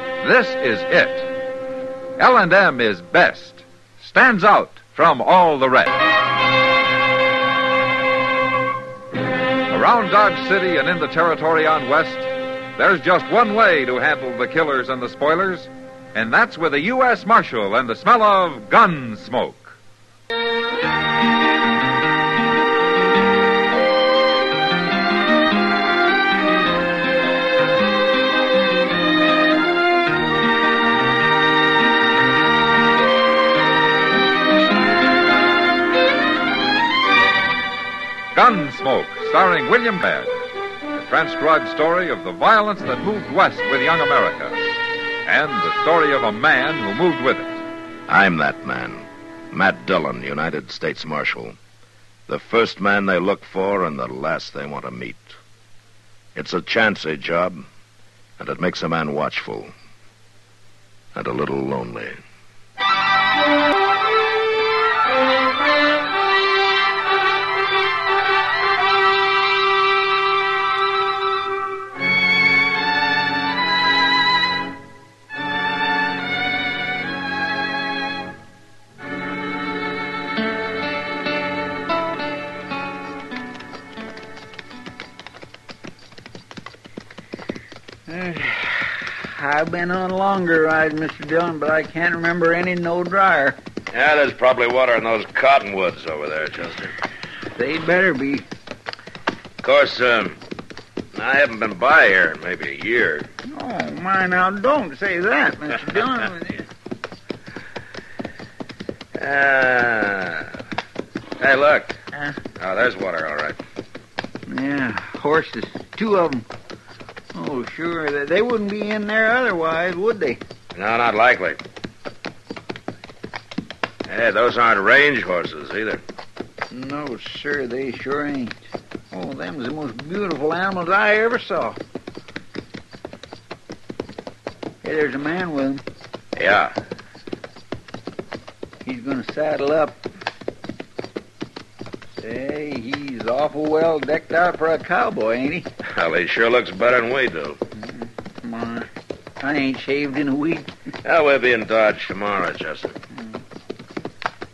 This is it. L and M is best, stands out from all the rest. Around Dodge City and in the territory on West, there's just one way to handle the killers and the spoilers, and that's with a U.S. Marshal and the smell of gun smoke. Gunsmoke, starring William Baird. The transcribed story of the violence that moved west with young America. And the story of a man who moved with it. I'm that man, Matt Dillon, United States Marshal. The first man they look for and the last they want to meet. It's a chancy job, and it makes a man watchful and a little lonely. I've been on a longer ride, Mr. Dillon, but I can't remember any no dryer. Yeah, there's probably water in those cottonwoods over there, Chester. They better be. Of course, um, I haven't been by here in maybe a year. Oh, my, now don't say that, Mr. Dillon. Ah. Hey, look. Huh? Oh, there's water, all right. Yeah, horses. Two of them. Oh, sure. They- They wouldn't be in there otherwise, would they? No, not likely. Hey, those aren't range horses either. No, sir, they sure ain't. Oh, them's the most beautiful animals I ever saw. Hey, there's a man with 'em. Yeah. He's gonna saddle up. Say, he's awful well decked out for a cowboy, ain't he? Well, he sure looks better than we do. My, I ain't shaved in a week. Yeah, we'll be in Dodge tomorrow, Chester.